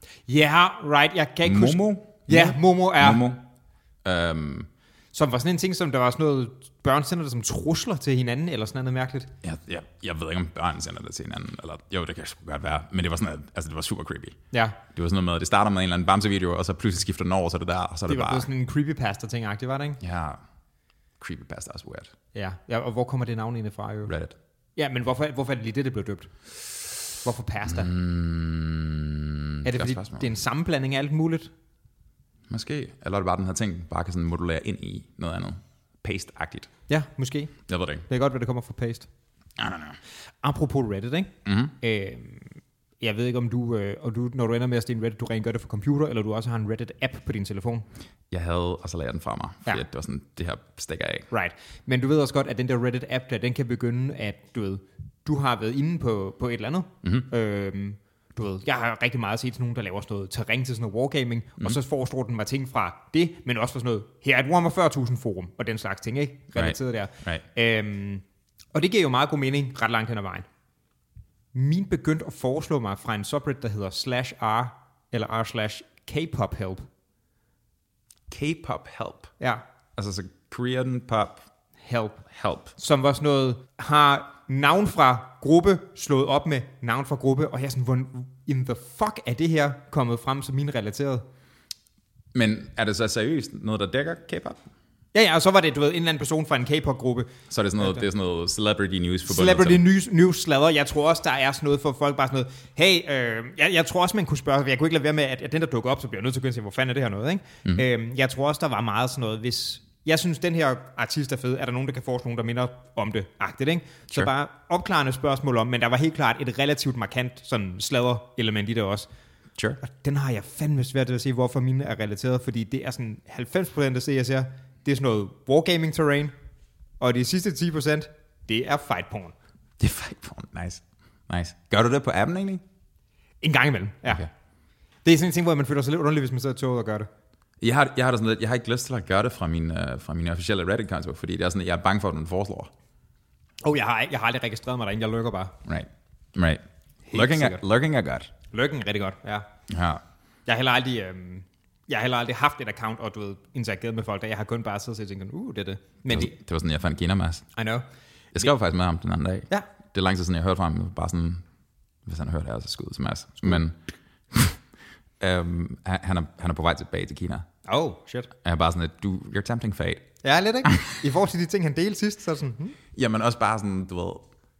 Yeah, right, jeg kan ikke huske... Momo. Ja, Momo er... Momo. Øhm, Som var sådan en ting, som der var sådan noget, børn sender det som trusler til hinanden, eller sådan noget mærkeligt. jeg, jeg, jeg, ved ikke, om børn sender det til hinanden. Eller, jo, det kan sgu godt være. Men det var sådan, at, altså, det var super creepy. Ja, Det var sådan noget med, at det starter med en eller anden bamsevideo, og så pludselig skifter den over, så er det der, og så er det, det var bare... blevet sådan en creepypasta-ting, agtig var det ikke? Ja, creepypasta er også weird. Ja. ja, og hvor kommer det navn egentlig fra? Jo? Reddit. Ja, men hvorfor, hvorfor er det lige det, det blev døbt? Hvorfor pasta? Mm, Mm, er det, fordi spørgsmål. det er en sammenblanding af alt muligt? Måske. Eller er det bare den her ting, bare kan sådan modulere ind i noget andet. Paste-agtigt. Ja, måske. Det Jeg ved det ikke. er godt, hvad det kommer fra paste. I don't know. Apropos Reddit, ikke? Mm-hmm. Øh, jeg ved ikke, om du, øh, og du, når du ender med at stille Reddit, du rent gør det for computer, eller du også har en Reddit-app på din telefon. Jeg havde, og så lagde jeg den fra mig. Fordi Ja. ja. det var sådan, det her stikker af. Right. Men du ved også godt, at den der Reddit-app, der, den kan begynde, at du ved, du har været inde på, på et eller andet. Mm-hmm. Øhm, du ved, jeg har rigtig meget set sådan nogen, der laver sådan noget terræn til sådan noget wargaming, mm-hmm. og så foreslår den mig ting fra det, men også fra sådan noget, her er et Warhammer 40.000 forum, og den slags ting, ikke? Relateret Right. der. Øhm, og det giver jo meget god mening, ret langt hen ad vejen. Min begyndte at foreslå mig fra en subreddit, der hedder slash r, eller r slash kpop help. K-pop help. Ja, Altså så Korean pop help. help. som var sådan noget, har navn fra gruppe slået op med navn fra gruppe, og jeg er sådan, hvordan in the fuck er det her kommet frem som min relateret? Men er det så seriøst noget, der dækker K-pop? Ja, ja, og så var det, du ved, en eller anden person fra en K-pop-gruppe. Så er det sådan noget, det er sådan noget celebrity news forbundet Celebrity til. news, news sladder. Jeg tror også, der er sådan noget for folk bare sådan noget, hey, øh, jeg, jeg, tror også, man kunne spørge, jeg kunne ikke lade være med, at, at den der dukker op, så bliver jeg nødt til at gå ind og se, hvor fanden er det her noget, ikke? Mm. Øh, jeg tror også, der var meget sådan noget, hvis jeg synes, den her artist er fed. Er der nogen, der kan foreslå nogen, der minder om det? Agtigt, ikke? Så Sure. bare opklarende spørgsmål om, men der var helt klart et relativt markant sådan sladder-element i det også. Sure. Og den har jeg fandme svært ved at se, hvorfor mine er relateret, fordi det er sådan 90% af det, jeg ser, det er sådan noget wargaming terrain, og de sidste 10%, Det er fight porn. Det er fight porn. Nice. Nice. Gør du det på appen egentlig? En gang imellem, ja. Okay. Det er sådan en ting, hvor man føler sig lidt underlig, hvis man sidder i toget og gør det. Jeg har, jeg har, da sådan lidt, jeg har ikke lyst til at gøre det fra min, øh, fra min officielle Reddit-konto, fordi det er sådan, at jeg er bange for, at den foreslår. Oh, jeg har, jeg har aldrig registreret mig derinde, jeg lukker bare. Right. Right. Lurking er, sikkert. lurking er godt. Lykken er rigtig godt, ja. Ja. Jeg har heller aldrig, øhm, jeg har heller aldrig haft et account og du ved, interageret med folk, der jeg har kun bare siddet og tænkt, uh, det er det. Men det, Det var sådan, jeg fandt Ginamas. I know. Jeg skrev faktisk med ham den anden dag. Ja. Det er lang tid siden, jeg hørte fra ham. Jeg var Bare sådan, hvis han har hørt her, så skud til Mads. Men øhm, han, han er, han er på vej tilbage til Kina. Oh, shit. Og jeg er bare sådan lidt, du, you're tempting fate. Ja, lidt, ikke? I forhold til de ting, han delte sidst, så er det sådan, hmm. Jamen også bare sådan, du ved,